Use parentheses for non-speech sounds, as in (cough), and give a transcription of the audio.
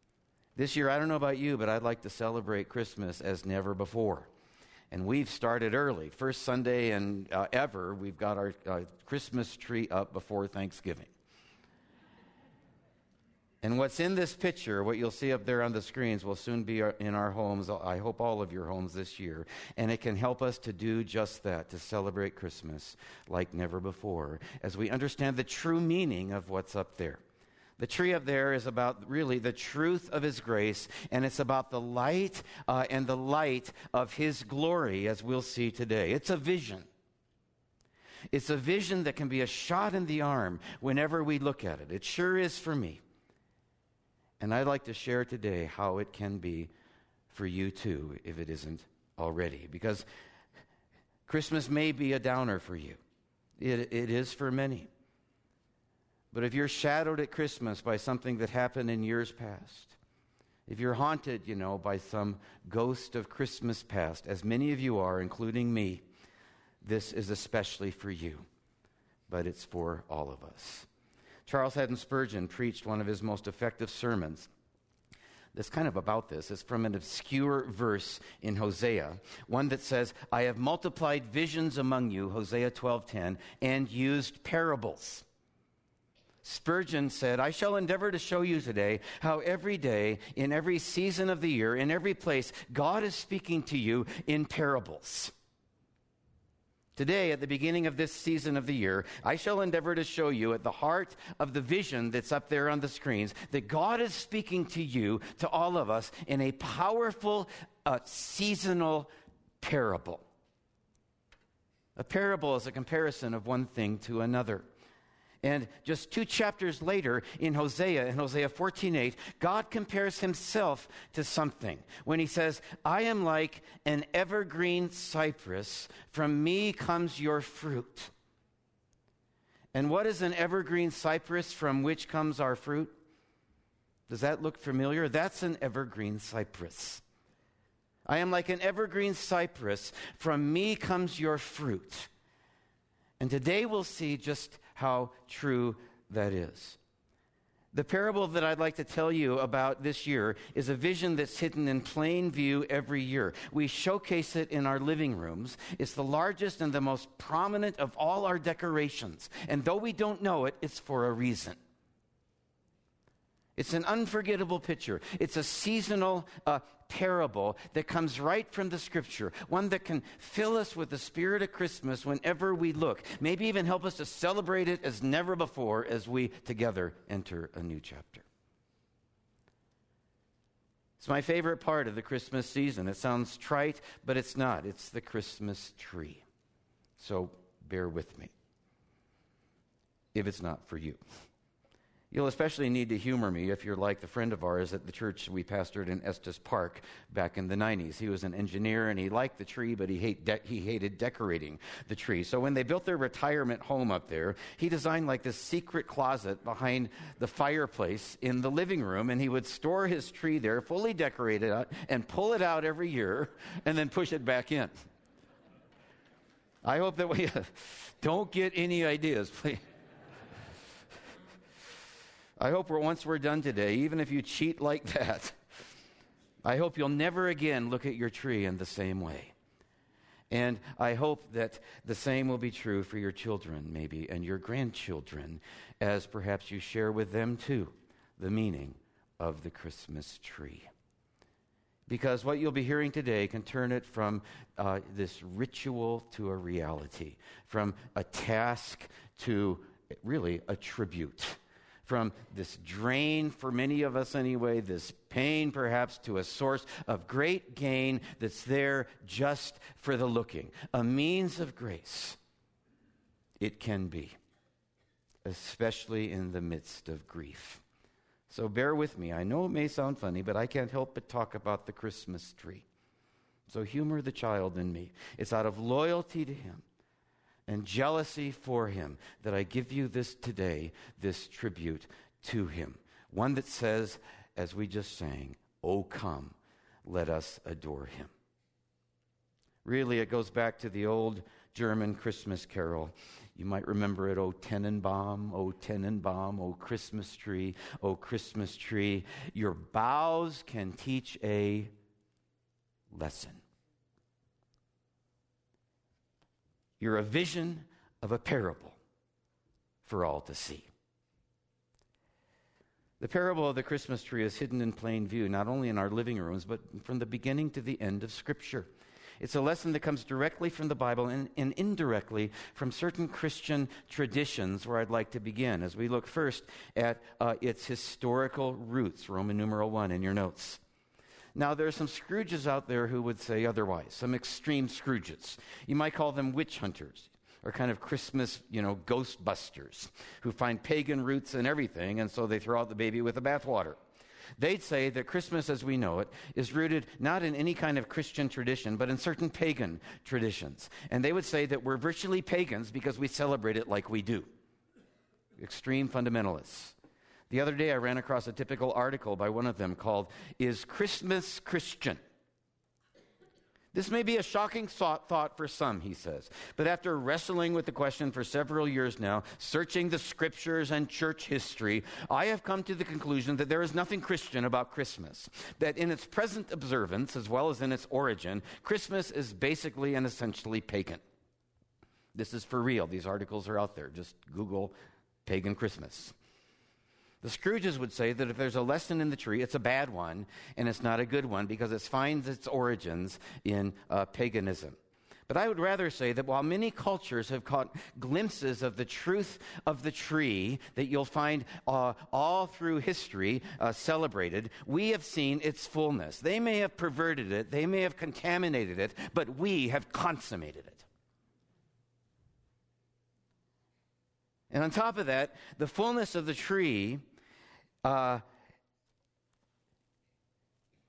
This year, I don't know about you, but I'd like to celebrate Christmas as never before. And we've started early. First Sunday and uh, ever, we've got our uh, Christmas tree up before Thanksgiving. And what's in this picture, what you'll see up there on the screens, will soon be uh, in our homes. I hope all of your homes this year. And it can help us to do just that, to celebrate Christmas like never before, as we understand the true meaning of what's up there. The tree up there is about really the truth of His grace, and it's about the light uh, and the light of His glory, as we'll see today. It's a vision. It's a vision that can be a shot in the arm whenever we look at it. It sure is for me. And I'd like to share today how it can be for you too, if it isn't already. Because Christmas may be a downer for you, it, it is for many. But if you're shadowed at Christmas by something that happened in years past, if you're haunted, you know, by some ghost of Christmas past, as many of you are, including me, this is especially for you, but it's for all of us. Charles Haddon Spurgeon preached one of his most effective sermons that's kind of about this. It's from an obscure verse in Hosea, one that says, I have multiplied visions among you, Hosea 12:10, and used parables. Spurgeon said, I shall endeavor to show you today how every day, in every season of the year, in every place, God is speaking to you in parables. Today, at the beginning of this season of the year, I shall endeavor to show you at the heart of the vision that's up there on the screens that God is speaking to you, to all of us, in a powerful uh, seasonal parable. A parable is a comparison of one thing to another. And just two chapters later in Hosea, in Hosea 14:8, God compares himself to something when he says, "I am like an evergreen cypress, from me comes your fruit." And what is an evergreen cypress from which comes our fruit? Does that look familiar? That's an evergreen cypress. I am like an evergreen cypress, from me comes your fruit. And today we'll see just how true that is. The parable that I'd like to tell you about this year is a vision that's hidden in plain view every year. We showcase it in our living rooms. It's the largest and the most prominent of all our decorations. And though we don't know it, it's for a reason. It's an unforgettable picture. It's a seasonal uh, parable that comes right from the scripture, one that can fill us with the spirit of Christmas whenever we look, maybe even help us to celebrate it as never before as we together enter a new chapter. It's my favorite part of the Christmas season. It sounds trite, but it's not. It's the Christmas tree. So bear with me if it's not for you. You'll especially need to humor me if you're like the friend of ours at the church we pastored in Estes Park back in the 90s. He was an engineer and he liked the tree, but he, hate de- he hated decorating the tree. So when they built their retirement home up there, he designed like this secret closet behind the fireplace in the living room, and he would store his tree there, fully decorated, and pull it out every year and then push it back in. I hope that we (laughs) don't get any ideas, please. I hope we're, once we're done today, even if you cheat like (laughs) that, I hope you'll never again look at your tree in the same way. And I hope that the same will be true for your children, maybe, and your grandchildren, as perhaps you share with them too the meaning of the Christmas tree. Because what you'll be hearing today can turn it from uh, this ritual to a reality, from a task to really a tribute from this drain, for many of us anyway, this pain perhaps, to a source of great gain that's there just for the looking, a means of grace. It can be, especially in the midst of grief. So bear with me. I know it may sound funny, but I can't help but talk about the Christmas tree. So humor the child in me. It's out of loyalty to him and jealousy for him that I give you this today, this tribute to him. One that says, as we just sang, Oh, come, let us adore him. Really, it goes back to the old German Christmas carol. You might remember it, O Tannenbaum, O Tannenbaum, O Christmas tree, O Christmas tree. Your boughs can teach a lesson. You're a vision of a parable for all to see. The parable of the Christmas tree is hidden in plain view, not only in our living rooms, but from the beginning to the end of Scripture. It's a lesson that comes directly from the Bible and, and, indirectly from certain Christian traditions, where I'd like to begin as we look first at uh, its historical roots, Roman numeral 1 in your notes. Now, there are some Scrooges out there who would say otherwise, some extreme Scrooges. You might call them witch hunters or kind of Christmas, you know, ghostbusters who find pagan roots in everything, and so they throw out the baby with the bathwater. They'd say that Christmas as we know it is rooted not in any kind of Christian tradition, but in certain pagan traditions. And they would say that we're virtually pagans because we celebrate it like we do. Extreme fundamentalists. The other day I ran across a typical article by one of them called Is Christmas Christian? This may be a shocking thought, for some, he says, but after wrestling with the question for several years now, searching the scriptures and church history, I have come to the conclusion that there is nothing Christian about Christmas. That in its present observance, as well as in its origin, Christmas is basically and essentially pagan. This is for real. These articles are out there. Just Google pagan Christmas. The Scrooges would say that if there's a lesson in the tree, it's a bad one, and it's not a good one because it finds its origins in uh, paganism. But I would rather say that while many cultures have caught glimpses of the truth of the tree that you'll find uh, all through history uh, celebrated, we have seen its fullness. They may have perverted it, they may have contaminated it, but we have consummated it. And on top of that, the fullness of the tree uh,